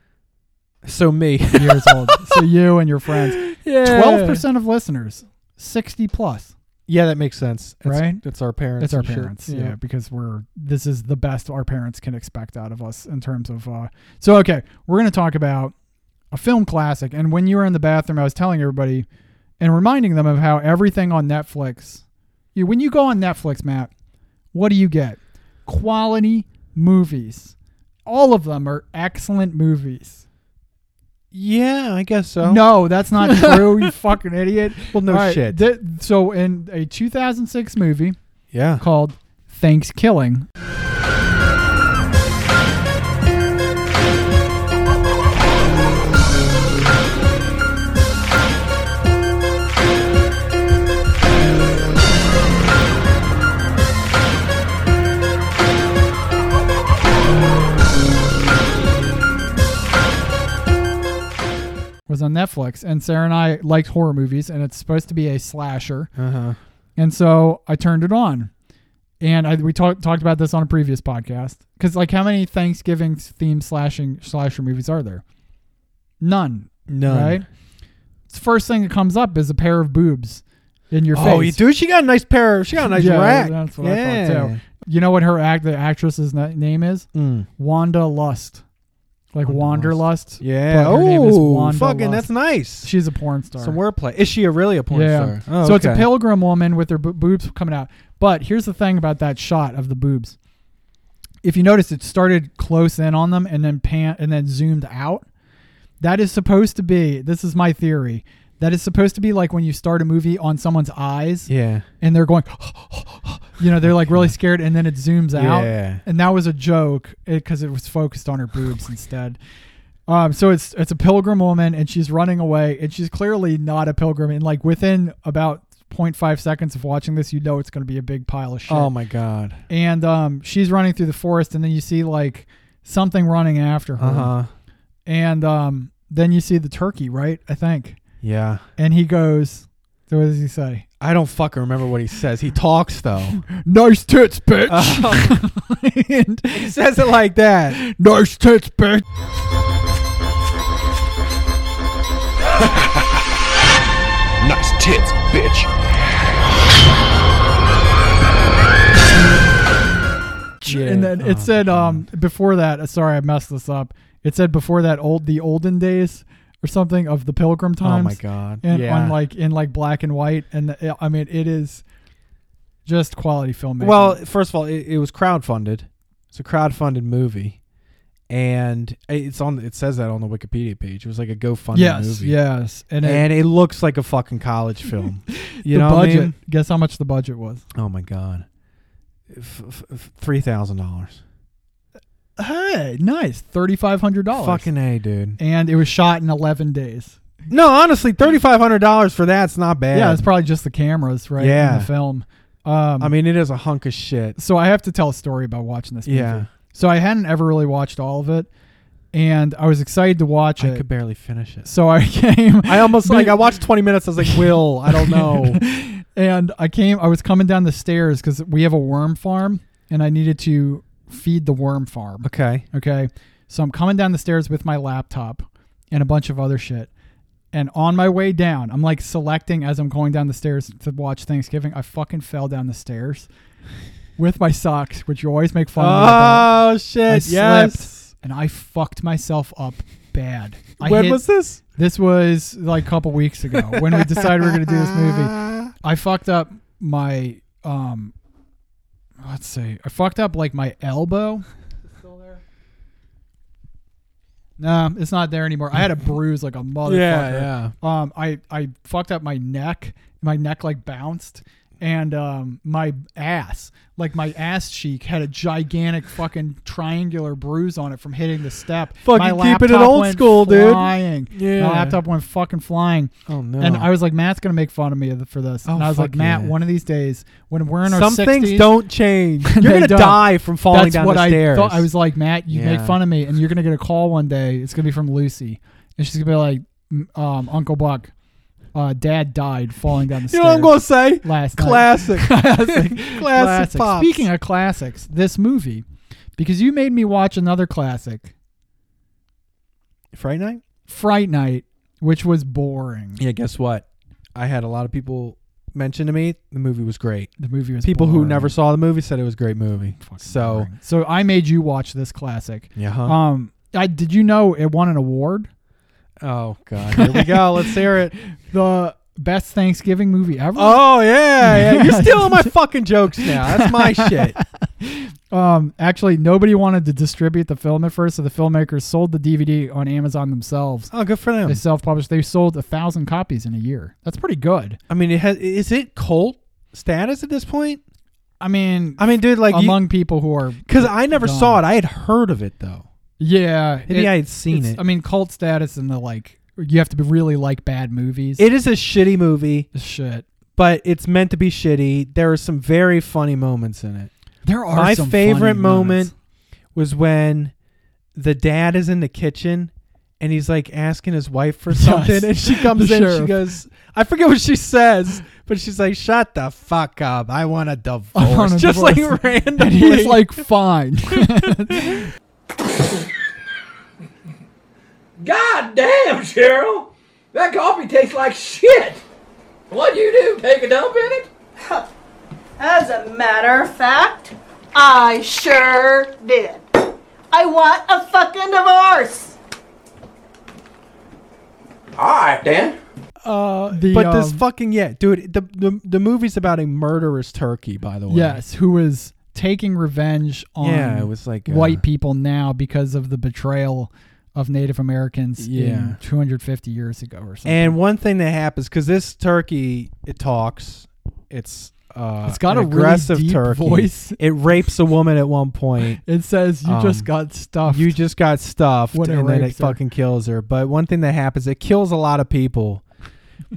So me. years old. So you and your friends, Yeah. 12 percent of listeners, 60 plus. Yeah, that makes sense. It's- Right? It's our parents. It's our and shit. parents, yeah. because we're this is the best our parents can expect out of us in terms of. Uh, so okay, we're gonna talk about a film classic, and when you were in the bathroom, I was telling everybody and reminding them of how everything on Netflix, you when you go on Netflix, Matt, what do you get? Quality movies. All of them are excellent movies. Yeah, I guess so. No, that's not true. you fucking idiot. Well, no All right, shit. th- so in a 2006 movie Yeah. called Thanksgiving. was on Netflix, and Sarah and I liked horror movies, and it's supposed to be a slasher. Uh huh. And so I turned it on, and I, we talked talked about this on a previous podcast because like how many Thanksgiving themed slashing slasher movies are there? None, None. right? It's the first thing that comes up is a pair of boobs in your face. Oh, you do. She got a nice pair. She got a nice yeah, rack. That's what yeah. I thought too. You know what her act the actress's na- name is? Mm. Wanda Lust, like Wanda Wanderlust. Yeah. but her name is Oh, Wanda fucking. Lust. That's nice. She's a porn star. Some wordplay. Is she a really a porn yeah. star? Oh, so it's a okay. pilgrim woman with her bo- boobs coming out. But here's the thing about that shot of the boobs. If you notice, it started close in on them and then pan and then zoomed out. That is supposed to be. This is my theory. That is supposed to be like when you start a movie on someone's eyes Yeah. and they're going, you know, they're like really scared, and then it zooms out. Yeah. And that was a joke because it was focused on her boobs instead. Um, so it's it's a pilgrim woman, and she's running away, and she's clearly not a pilgrim. And like within about 0.5 seconds of watching this, you know it's going to be a big pile of shit. Oh my god. and um, she's running through the forest, and then you see like something running after her, Uh huh. and um, then you see the turkey, right? I think, Yeah. and he goes, So what does he say? I don't fucking remember what he says. He talks though. nice tits, bitch. Uh, he says it like that. Nice tits, bitch. Nice tits, bitch. and then it said Oh, um before that. uh, Sorry, I messed this up. It said before that old the olden days or something of the pilgrim times. Oh, my God. And Yeah. on like in like black and white, and the, I mean it is just quality filmmaking. Well, first of all, it, it was crowdfunded. It's a crowdfunded movie, and it's on. It says that on the Wikipedia page. It was like a GoFundMe Yes, movie. yes, and and it- it, looks like a fucking college film. You the know budget. what I mean? Guess how much the budget was? Oh my god, F- f- f- three thousand dollars. Hey, nice thirty five hundred dollars. Fucking a, dude. Oh, And it was shot in eleven days. No, honestly, thirty five hundred dollars for that's not bad. Yeah, it's probably just the cameras, right? in Yeah. the film. Um, I mean, it is a hunk of shit. so I have to tell a story about watching this movie. Yeah. So I hadn't ever really watched all of it, and I was excited to watch I it. could barely finish it. so I came. I almost like I watched twenty minutes. I was like, Will, I don't know. and I came. I was coming down the stairs because we have a worm farm, and I needed to feed the worm farm. okay. Okay. So I'm coming down the stairs with my laptop and a bunch of other shit. And on my way down, I'm like selecting as I'm going down the stairs to watch Thanksgiving. I fucking fell down the stairs with my socks, which you always make fun of. me about. Oh shit! I yes. slipped and I fucked myself up bad. I When hit- was this? This was like a couple weeks ago when we decided we are going to do this movie. I fucked up my um let's see. I fucked up like my elbow. No, it's not there anymore. I had a bruise like a motherfucker. yeah. Yeah, Um I I fucked up my neck. My neck like bounced and um my ass, like my ass cheek had a gigantic fucking triangular bruise on it from hitting the step. Fucking My keeping it laptop old went school, dude. flying. Yeah. My laptop went fucking flying. Oh, no. And I was like, Matt's gonna make fun of me for this. Oh, and I was fuck like, Matt, yeah. one of these days when we're in our Some 60s, things don't change. You're they gonna don't. die from falling That's down what the I stairs. Thought. I was like, Matt, you make Yeah. fun of me, and you're gonna get a call one day. It's gonna be from Lucy, and she's gonna be like, "M- um, Uncle Buck, uh, Dad died falling down the you stairs. know what I'm gonna say? Last night. classic, classic, classic, classics. pops. Speaking of classics, this movie, because you made me watch another classic, Friday night. Fright Night, which was boring. Yeah, guess what? I had a lot of people mention to me the movie was great. The movie was People who boring. never saw the movie said it was a great movie. so boring. So I made you watch this classic. yeah. huh? Um, I did you know it won an award? oh god, here we go. Let's hear it. The best Thanksgiving movie ever. Oh yeah, yeah. You're stealing my fucking jokes now. That's my shit. Um, actually, nobody wanted to distribute the film at first, so the filmmakers sold the DVD on Amazon themselves. Oh, good for them. They self-published. They sold a thousand copies in a year. That's pretty good. I mean, it has. Is it cult status at this point? I mean, I mean, dude, like you- among people who are, Because I never Gone. saw it. I had heard of it though. yeah, Maybe I had seen it's- it. I mean, cult status and the like. You have to be really like bad movies. It is a shitty movie, shit. but it's meant to be shitty. There are some very funny moments in it. There are My some favorite funny moment moments. was when the dad is in the kitchen and he's like asking his wife for something, Yes. and she comes The in. and She sheriff. goes, "I forget what she says, but she's like, shut the fuck up. I want a divorce.' want a Just divorce. like randomly. and he's like, fine. God damn, Cheryl! That coffee tastes like shit! What do you do? Take a dump in it? As a matter of fact, I sure did. I want a fucking divorce. Alright then. Uh, The, but this um, fucking yeah, dude. The, the the movie's about a murderous turkey, by the way. Yes, who was taking revenge on Yeah, it was like, uh, white people now because of the betrayal of Native Americans Yeah. in 250 years ago or something. And one thing that happens because this turkey it talks, it's uh, It's got an a really aggressive deep turkey voice. It rapes a woman at one point. it says you just Um, got stuffed. You just got stuffed, When it and then it rapes her. fucking kills her. But one thing that happens, it kills a lot of people.